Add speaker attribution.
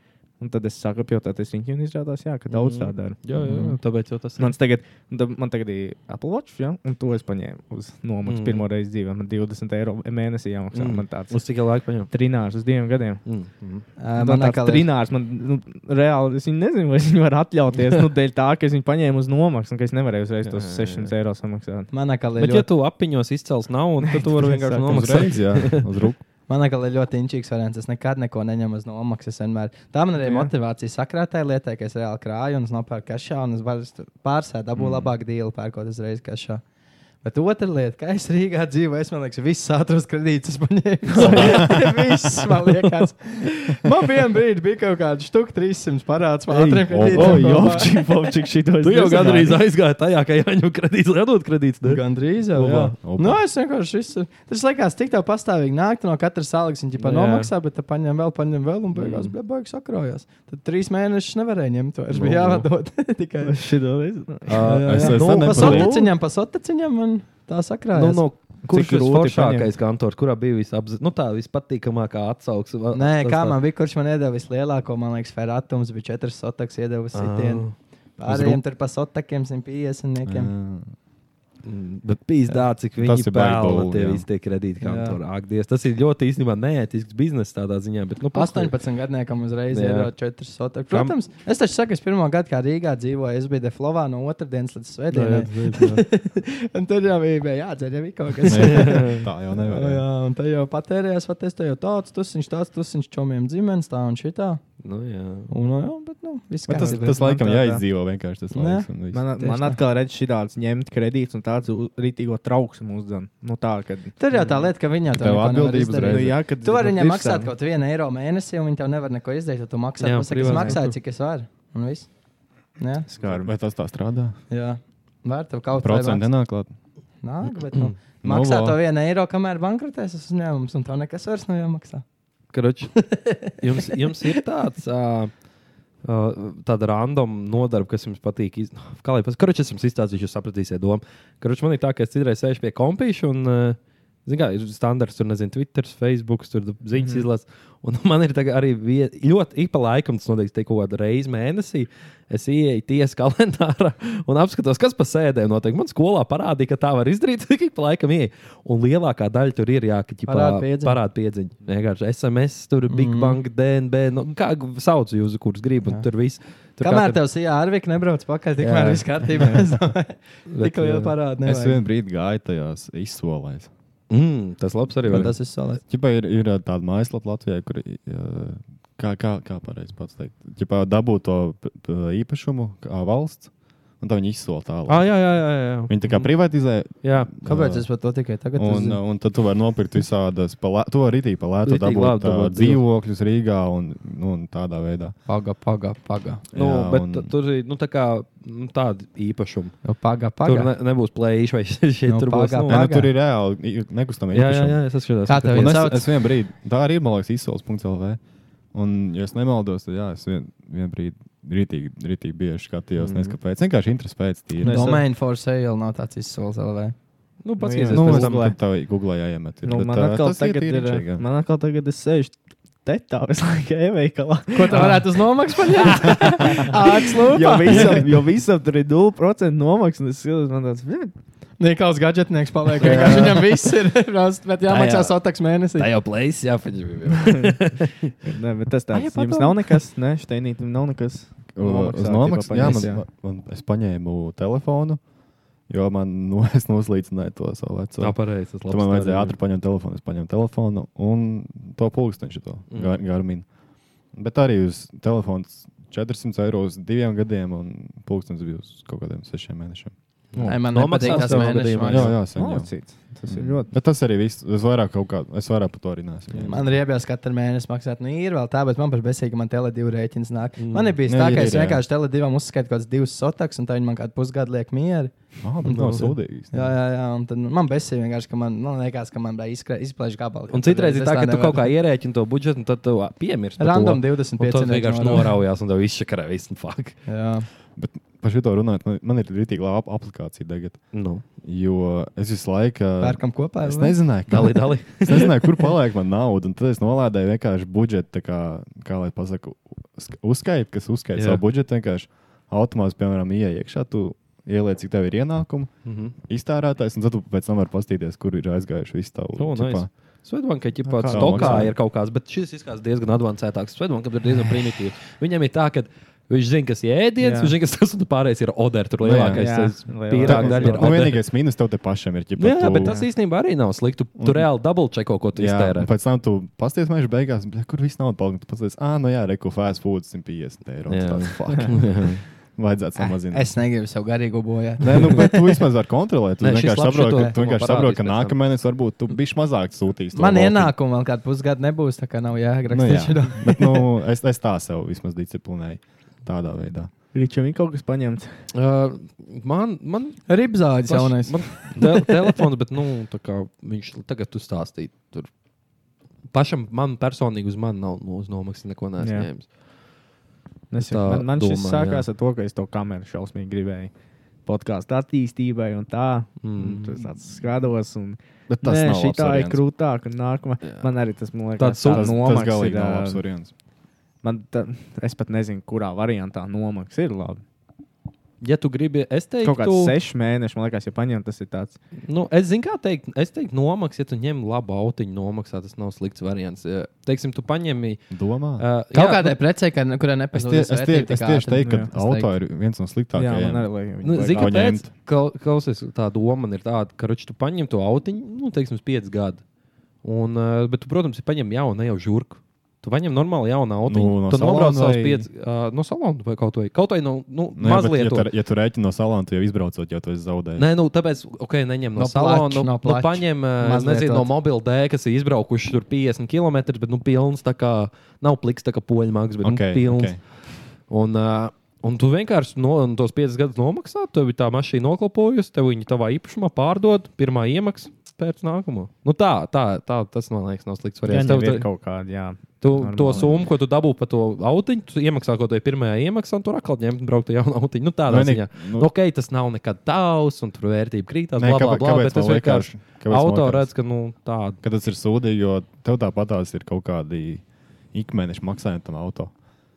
Speaker 1: Un tad es sāku apjautāties viņiem, un izrādās, jā, ka daudz tā dara.
Speaker 2: Jā, jā, jā, tāpēc jau tas ir.
Speaker 1: Mans tagad, un tad man tagad ir Apple Watch, ja? un to es paņēmu uz nomaksas
Speaker 2: Mm.
Speaker 1: mm. pirmo reizi dzīvē. Man 20 eiro mēnesī jāmaksā.
Speaker 2: Mm.
Speaker 1: Mm. Man tāds
Speaker 2: Uz cik laika paņem?
Speaker 1: trinārs uz diviem gadiem.
Speaker 2: Mm. Mm.
Speaker 3: Ā,
Speaker 1: Man
Speaker 3: man
Speaker 1: Nu, tāds
Speaker 3: atkal ir-
Speaker 1: trinārs, man nu, reāli, es viņu nezinu, vai es viņu varu atļauties. Nu, dēļ tā, ka es viņu paņēmu uz nomaksas, un ka es nevarēju uzreiz tos 600 eiro samaksāt.
Speaker 3: Manā skatījumā
Speaker 2: Bet, ja tu apiņos izcels naudu, tad tu vari
Speaker 1: tad
Speaker 2: vienkārši
Speaker 1: sākam
Speaker 2: nomaksāt.
Speaker 4: uzreiz, jā, uz rūk.
Speaker 3: Manā skatījumā ir ļoti inčīgs variants. Es nekad neko neņemu uz nomaksas. Vienmēr. Tā man arī
Speaker 1: Jā.
Speaker 3: ir motivācija sakrātai lietai, ka es reāli krāju un es nopērku kašā. Un es varu stu- pārsēst, dabūt mm. labāku dīlu, pērkot uzreiz kašā. Bet otra lieta, kā es Rīgā dzīvoju, es domāju, ka visas ātras kredītas paņēmu. Viss man liekas, man vienā brīdī bija kaut kāda štuka 300 parāds. par ātriem kredītiem kopā.
Speaker 1: Fobčik, šī to es.
Speaker 2: Tu jau
Speaker 1: nezināju.
Speaker 2: gandrīz aizgāji tajā, ka jāņem kredīts, lai atdod kredīts. ne?
Speaker 3: Gan drīz jau.
Speaker 2: Opa,
Speaker 3: jā.
Speaker 4: opa.
Speaker 3: Nu, es vienkārši visu. Tas liekas, tik tev pastāvīgi nākt no katras salas. Viņa pat
Speaker 2: Nu, jā.
Speaker 3: nomaksā, bet tu paņem vēl, paņem vēl, un beigās mm. beigas sakrājās. Tad trīs mēnešus nevarēja ņemt. vairs,
Speaker 2: Nu.
Speaker 3: bija jāvadot tikai
Speaker 1: Es šito
Speaker 3: Nu,
Speaker 1: nezinu.
Speaker 4: Ā, Es
Speaker 3: jā.
Speaker 4: esmu
Speaker 3: pa
Speaker 4: nepatīk.
Speaker 3: soteciņam, pa soteciņam, un tā
Speaker 2: Nu,
Speaker 3: sakrājās.
Speaker 2: no, kurš
Speaker 1: Cik
Speaker 2: ir
Speaker 1: grūti
Speaker 2: foršākais kantors, kurā bija visapzi... nu, tā vispatīkamākā atsauksme? va-
Speaker 3: Nē,
Speaker 2: nu, tas
Speaker 3: kā
Speaker 2: tā-
Speaker 3: man bija, kurš man iedeva vislielāko, man liekas, ferātums bija četras sotakas iedevusi
Speaker 2: Ā.
Speaker 3: sitienu. Pārējiem tur pa sotakiem,
Speaker 2: Ah.
Speaker 3: 150.
Speaker 2: Mm, Bet pīzdā, cik
Speaker 4: Tas
Speaker 2: viņi
Speaker 4: ir baigi
Speaker 2: pelna
Speaker 4: bauli,
Speaker 2: tie
Speaker 4: jā.
Speaker 2: visi tie kredīti kantori. Ak, Dievs, tas ir ļoti īstenībā neētisks bizness tādā ziņā. Bet, nu, pastāv-
Speaker 3: 18 gadniekam uzreiz
Speaker 2: Jā.
Speaker 3: ir 4 sotakas.
Speaker 2: Kam-
Speaker 3: Protams, es taču saku, es pirmo gadu, kā Rīgā dzīvoju, es biju Deflovā no otrdienas līdz
Speaker 2: Jā, Nu, jā,
Speaker 3: svētdienai.
Speaker 2: jā, jā.
Speaker 3: Un tad jau bija, bija jādzer, jau bija kaut kas
Speaker 4: Tā jau
Speaker 3: O,
Speaker 4: nevar. jā.
Speaker 3: Jā, un tā jau patērējās, vai tas jau tāds, tas viņš tāds, tas viņš čomiem ģimenes tā un šitā.
Speaker 2: Nu, jā.
Speaker 3: Un, o, jā, bet, nu, viss
Speaker 4: Bet Tas,
Speaker 3: kārtībā.
Speaker 4: tas laikam
Speaker 1: tā- tā.
Speaker 4: jāizdzīvo vienkārši. Tas
Speaker 3: Nē.
Speaker 4: laiks un viss.
Speaker 1: Man,
Speaker 3: Tieši
Speaker 1: man
Speaker 3: tā.
Speaker 1: atkal redz šī tāds ņemt kredīts un tāds u- rītīgo trauksmu uzdzen. Nu tā, kad.
Speaker 3: Tur jau tā lieta, ka viņi jau
Speaker 4: Tev
Speaker 3: tādu
Speaker 4: atbildības
Speaker 1: Nu,
Speaker 4: reizi.
Speaker 1: jā, kad.
Speaker 3: Tu vari viņai
Speaker 1: ir
Speaker 3: maksāt
Speaker 1: tā.
Speaker 3: kaut vienu eiro mēnesī, un viņi tev nevar neko izdarīt. jo Tu maksā,
Speaker 2: Jā,
Speaker 3: tu saki, es
Speaker 2: privāti.
Speaker 3: maksāju, cik es varu. Un viss. Jā,
Speaker 1: Skarbi.
Speaker 4: Vai tas tā strādā?
Speaker 3: jā. Vērts tev kaut vai
Speaker 4: Procentu
Speaker 3: maksā.
Speaker 4: nenāk klāt.
Speaker 3: Nāk, bet nu,
Speaker 4: Nu,
Speaker 3: maksā
Speaker 4: vā.
Speaker 3: to vienu eiro, kamēr bankrotēs tas uzņēmums, un tev nekas vairs nav jāmaksā.
Speaker 2: Karoči, jums, jums ir tāds, uh, uh, tāda random nodarbe, kas jums patīk. Iz... Nu, Kā lai pasakā, es jums izstāstīšu, jūs sapratīsiet domu. Karoči, man ir tā, ka es citreiz sēžu pie kompīša un, uh, zinu, kā ir standarts, tur nezinu, Twitter, Facebook, tur ziņas mm. izlasa. Un man ir tagad arī vie... ļoti ik pa laikam, tas notiek tikai kaut kādu reizi mēnesī. Es ienāku tiesas kalendārā un apskatos, kas pa sēdēm notiek. Man skolā parādīja, ka tā var izdarīt, tikai pa laikam ienāku. Un lielākā daļa tur ir jā, ka ģipā,
Speaker 3: Parāda piedziņa.
Speaker 2: parāda piedziņa. Vienkārši SMS, tur Big mm. Bang, DNB, nu, kā g- sauc jūs, kurus gribat. Tur viss. Tur
Speaker 3: Kamēr
Speaker 2: katra-
Speaker 3: tev sijā ar viku nebrauc pakaļ, tikmēr
Speaker 2: Jā.
Speaker 3: viss kārtībā. es domāju.
Speaker 2: Bet,
Speaker 3: Tik liela
Speaker 2: jā.
Speaker 3: parāda.
Speaker 4: Es
Speaker 3: nevajag.
Speaker 4: vienu brīdi gāju tajās izsolēs.
Speaker 2: Mm, tas labs arī
Speaker 3: Bet
Speaker 2: vēl.
Speaker 3: Tas ir solēts.
Speaker 4: Ķipa ir, ir ā, tāda mājaslapa Latvijā, kur, ā, Kā, kā, kā pareizi pats teikt? Ja dabūt to p- p- īpašumu, kā valsts, un tā viņi izsola tālāk.
Speaker 2: Ah, jā, jā, jā, jā.
Speaker 4: Viņi tā kā privatizē.
Speaker 2: Jā.
Speaker 3: Kāpēc
Speaker 4: ā,
Speaker 3: es par to tikai tagad
Speaker 4: Un, nu,
Speaker 3: uzzinu?
Speaker 4: un tad tu vari nopirkt visādas, pa lē- to arī tīk palētu,
Speaker 3: Ritīgi labi
Speaker 4: dabūt ā,
Speaker 3: dabūt, jā.
Speaker 4: dzīvokļus Rīgā un, nu, un tādā veidā.
Speaker 3: Paga, paga, paga.
Speaker 2: Nu, jā,
Speaker 4: Jā,
Speaker 2: bet
Speaker 4: un-
Speaker 2: un... tur ir nu, tā kā, nu, tāda īpašuma.
Speaker 3: Nu, paga, paga.
Speaker 2: Tur ne, nebūs plēsoņa vai šī
Speaker 3: Nu,
Speaker 2: tur būs.
Speaker 3: paga,
Speaker 2: Nu,
Speaker 4: Nē, nu,
Speaker 3: Pagā.
Speaker 4: tur ir reāli i- nekustamie
Speaker 2: Jā, jā,
Speaker 4: īpašumi.
Speaker 2: jā, es atšķiros.
Speaker 3: Kā tev
Speaker 4: Un es,
Speaker 3: sauc?
Speaker 4: es vienu brīdi, tā arī ir, man liekas, izsoles.lv. Un, ja es nemaldos, tad jā, es vien, vienu brīdi rītīgi, rītīgi bieži skatījos, mm. nezinu, kāpēc. Vienkārši interesi pēc tīri.
Speaker 2: Nu, es-
Speaker 3: Domain for sale nav tāds izsols LV.
Speaker 2: nu,
Speaker 1: Nu,
Speaker 2: paskaties,
Speaker 1: jā,
Speaker 4: Nu,
Speaker 2: nu,
Speaker 4: es
Speaker 2: pēc
Speaker 4: tam
Speaker 2: tam.
Speaker 4: tam tā googlē jāiemet. ir,
Speaker 1: Nu,
Speaker 4: bet,
Speaker 1: man,
Speaker 4: ā,
Speaker 1: atkal
Speaker 4: tas ir
Speaker 1: tagad
Speaker 4: tīri
Speaker 1: ir, eh,
Speaker 4: čigā.
Speaker 1: man atkal tagad ir sēž tetā visu laiku e-veikalā.
Speaker 3: Ko tu varētu uz nomaksas paņemt? Nu,
Speaker 1: jo, visam, jo visam tur ir 0% nomaksas. un Es skatos, man tāds "Mm,
Speaker 3: Niklaus gadgetnieks paliek. vienkārši Viņam viss ir rast, bet jāmaksā
Speaker 1: jā.
Speaker 3: sotaks mēnesī.
Speaker 5: jau plēsis, jā, paņem.
Speaker 1: ne, bet tas
Speaker 3: Ai,
Speaker 1: tāds.
Speaker 3: padomā.
Speaker 1: Jums nav nekas, ne, šteinītam nav nekas.
Speaker 4: U- Uz
Speaker 1: Nomaksā,
Speaker 4: nomaksas,
Speaker 1: tipā
Speaker 4: jā,
Speaker 1: paņēmis,
Speaker 4: man, man, man, es paņēmu telefonu, jo man, nu, es noslīcināju to savu veco.
Speaker 2: Tā pareizi.
Speaker 4: Tad man vajadzēja ātri paņemt telefonu. Es paņēmu telefonu un to pulksteni, to
Speaker 2: Mm.
Speaker 4: mm. garmīnu. Bet arī uz telefona 400 eiro uz diviem gadiem, un pulkstenis bija uz kaut kādiem sešiem mēnešiem.
Speaker 2: Nu,
Speaker 3: Nē, man nepatīk tas mēnesis.
Speaker 4: gadījumā. Jā,
Speaker 3: maksā.
Speaker 4: jā, sen, jā.
Speaker 1: Nolasīts. Tas ir
Speaker 4: Mm.
Speaker 1: ļoti.
Speaker 4: Bet tas arī viss. Es vairāk kaut kā, es vairāk par to arī neesmu. ņēmis.
Speaker 3: Man ir iebilst, ka katru mēnesi maksāt. Nu, ir vēl tā, bet man pašai besīgi, ka man tele divu rēķins nāk. Mm.
Speaker 2: Mm.
Speaker 3: Man ir bijis
Speaker 4: Nu,
Speaker 3: tā,
Speaker 4: ir,
Speaker 3: ka es
Speaker 4: ir, jā.
Speaker 3: vienkārši tele divam uzskaitu kaut kādas divas sotaks, un tā viņi man kādu pusgadu liek mieru.
Speaker 4: Ah, bet nav
Speaker 3: Labi.
Speaker 4: sūdīgs.
Speaker 3: Jā, jā, jā. Un tad man besīgi vienkārši, ka man, man liekas, ka man izplēš gabalu.
Speaker 2: Un citreiz ir tā, ka tu kaut kā ierēķini to budžetu, un tad tu ā, piemirsti. par
Speaker 3: Random
Speaker 2: to. Un
Speaker 3: 25
Speaker 2: Tas vienkārši noraujās, un tev izšakarā viss ir fuck.
Speaker 3: Jā,
Speaker 4: Par šo runājot, man, man ir rītīgi laba aplikācija tagad.
Speaker 2: Nu,
Speaker 4: Jo es visu laiku.
Speaker 3: pērkam kopā.
Speaker 4: Es
Speaker 3: vai?
Speaker 4: nezināju, kā,
Speaker 2: dali, dali.
Speaker 4: es nezināju, kur paliek mana nauda. un Tad es nolādēju vienkārši budžetu, tā kā, kā lai pasaku, uzsk- uzskaita, kas uzskaita
Speaker 2: Jā.
Speaker 4: savu budžetu. Vienkārši automāts, piemēram, ieiet iekšā, tu ieliec, cik tev ir ienākumu,
Speaker 2: Mhm.
Speaker 4: iztērētājs, un tad tu pēc tam vari paskatīties, kur ir aizgājuši visi tavi
Speaker 2: Oh, nice. Svetbankai ir
Speaker 4: Kā
Speaker 2: pats
Speaker 4: tā
Speaker 2: stokā
Speaker 4: maksā?
Speaker 2: ir kaut kāds, bet šis izskatās diezgan avansētāks. Svetbankam ir diezgan primitīvs. Viņam ir tā, ka viņš zina, kas ir ēdiens,
Speaker 1: Jā.
Speaker 2: viņš zina, kas tas un pārējais ir odērs. Tur
Speaker 4: Nu Jā.
Speaker 2: lielākais tas
Speaker 1: Lielākais.
Speaker 2: pīrāga daļa ir
Speaker 4: Nu,
Speaker 2: odērs.
Speaker 4: vienīgais mīnus tev te pašam ir. Ķipa,
Speaker 2: Jā, jā,
Speaker 4: tu,
Speaker 2: bet tas īstenībā arī nav slikti. Tu, tu
Speaker 4: Un-
Speaker 2: reāli dabūčeko, ko tu
Speaker 4: Jā,
Speaker 2: iztērē.
Speaker 4: un pēc tam tu pasties mēnešu beigās, bļa, kur viss nauda palika. Tu pasties, ah, nu jā, reku fast food 150 eiro.
Speaker 2: Jā.
Speaker 4: Jā, tāds fuck. Vajadzētu samazināt.
Speaker 3: Es negribu sev garīgi bojāt.
Speaker 4: Nē, nu, bet tu vismaz vari kontrolēt. Tu
Speaker 2: Nē, šis
Speaker 4: vienkārši
Speaker 2: labs
Speaker 4: saproti,
Speaker 2: šito-
Speaker 4: ka, tu vienkārši
Speaker 2: man
Speaker 4: saprot,
Speaker 2: parādīs
Speaker 4: ka
Speaker 2: pēc tam.
Speaker 4: nākamais varbūt tu bišķi mazāk sūtīs. to
Speaker 3: Man
Speaker 4: valti.
Speaker 3: ienākumu vēl kādu pusgadu nebūs, tā kā nav
Speaker 4: Nu,
Speaker 3: jāraksta.
Speaker 4: jā, bet, nu, es, es tā sev vismaz disciplinēju. Tādā veidā.
Speaker 1: Ričam ir kaut kas paņemts.
Speaker 2: Uh, man, man
Speaker 3: Ribzāģis jaunais.
Speaker 2: Man tel telefons, bet nu, tā kā viņš tagad tu stāstīja. Tur. Pašam man personīgi uz mani nav no, uz nomaksas neko
Speaker 1: Jā.
Speaker 2: nesņēmis.
Speaker 1: Es,
Speaker 2: Tā
Speaker 1: man man šis
Speaker 2: domā,
Speaker 1: sākās
Speaker 2: jā.
Speaker 1: ar to, ka es to kameru šausmīgi gribēju. Podkāstu attīstībai un tā. Mm.
Speaker 2: Mm.
Speaker 1: Tur tāds skatos, un
Speaker 4: Bet tas
Speaker 1: Nē,
Speaker 4: nav
Speaker 1: šī
Speaker 4: labs
Speaker 1: tā ir
Speaker 4: variants.
Speaker 1: krūtāk. Un nākamā.
Speaker 2: Jā.
Speaker 1: Man arī tas man liekas,
Speaker 2: Tāds
Speaker 1: tā
Speaker 4: Tas, tas
Speaker 1: nomaksas
Speaker 4: galīgi
Speaker 1: ir,
Speaker 4: nav labs
Speaker 1: ā,
Speaker 4: variants.
Speaker 1: Man tā, es pat nezinu, kurā variantā nomaksas ir labi.
Speaker 2: Ja tu gribi, es teiktu,
Speaker 1: Kaut kāds
Speaker 2: ka
Speaker 1: sešu mēnešu, man liekas, ja paņem, tas ir tāds.
Speaker 2: nu, es zinu, kā teikt, es teiktu, nomaksā, ja tu ņem labu autiņu nomaksā, tas nav slikts variants. Ja, Teiksim, tu paņemi
Speaker 4: Domā?
Speaker 2: uh,
Speaker 3: Kaut kādai precei, kad- kurai
Speaker 2: Nu,
Speaker 4: Es,
Speaker 3: nepazūd.
Speaker 4: tie, es, tie, es tieši teiktu,
Speaker 1: jā,
Speaker 4: ka auto ir viens
Speaker 1: jā,
Speaker 4: no
Speaker 1: man
Speaker 4: sliktākajiem.
Speaker 1: arī liekas,
Speaker 2: Nu,
Speaker 1: vajag
Speaker 2: Zini,
Speaker 4: vajag
Speaker 2: kāpēc?
Speaker 4: paņemt.
Speaker 2: Klau- Klausies, tā doma man ir tāda, ka, ruči, tu paņem to autiņu, nu, teiksim, uz 5 gadu. Un, eh, bet, tu, protams, ir paņem jaunu, ne jau žurku. Tu paņem normāli jaunu autiņu.
Speaker 4: Nu, no
Speaker 2: tu nobrauc
Speaker 4: salona
Speaker 2: savus
Speaker 4: vai-
Speaker 2: 5 uh, no salona vai kaut vai. Kaut vai no nu,
Speaker 4: Nu,
Speaker 2: nu,
Speaker 4: jā, bet,
Speaker 2: mazliet.
Speaker 4: ja,
Speaker 2: to-
Speaker 4: tu, ja tu rēķini no salona, tu jau izbraucot, jau tu esi zaudējis.
Speaker 2: Nē, nu, tāpēc, ok, neņem
Speaker 3: No
Speaker 2: no,
Speaker 3: plača,
Speaker 2: no salona. Nu,
Speaker 3: no
Speaker 2: no nu,
Speaker 3: plača.
Speaker 2: paņem, eh,
Speaker 3: Mazliet
Speaker 2: nezinu, no
Speaker 3: tāds.
Speaker 2: mobila dēļ, kas ir izbraukuši tur 50 km, bet, nu, pilns, tā kā nav pliks, tā kā poļu mākslas, bet,
Speaker 4: okay,
Speaker 2: nu, pilns.
Speaker 4: okay.
Speaker 2: Un, uh, un tu vienkārši no, un tos 5 gadus nomaksā, tev ir tā mašīna noklapojusi, tev viņa tavā īpašumā pārdod, pirmā iemaksa pēc nākamā. Nu tā, tā, tā, tas man liekas, nav slikts
Speaker 1: Jā,
Speaker 2: variants.
Speaker 1: tev ir
Speaker 2: tev,
Speaker 1: kaut kāda, jā.
Speaker 2: tu,
Speaker 1: normāli.
Speaker 2: to summu, ko tu dabū par to autiņu, tu iemaksā kaut kādā pirmajā iemaksā, un tur atkal ņemt un braukt ar jaunu autiņu. Nu, tādā
Speaker 4: Vienīgi,
Speaker 2: ziņā.
Speaker 4: nu-
Speaker 2: Nu, ok, tas nav nekad tavs, un tur vērtība krītās,
Speaker 4: Nē,
Speaker 2: bla, bla,
Speaker 4: kāpēc-
Speaker 2: bla,
Speaker 4: kāpēc
Speaker 2: bet tas
Speaker 4: man liekas?
Speaker 2: vienkārši
Speaker 4: Kāpēc man
Speaker 2: auto
Speaker 4: liekas?
Speaker 2: redz, ka nu, tāda.
Speaker 4: ka tas ir sūdīgi, jo tev tāpatās ir kaut kādi ikmēneša maksājumi tam auto.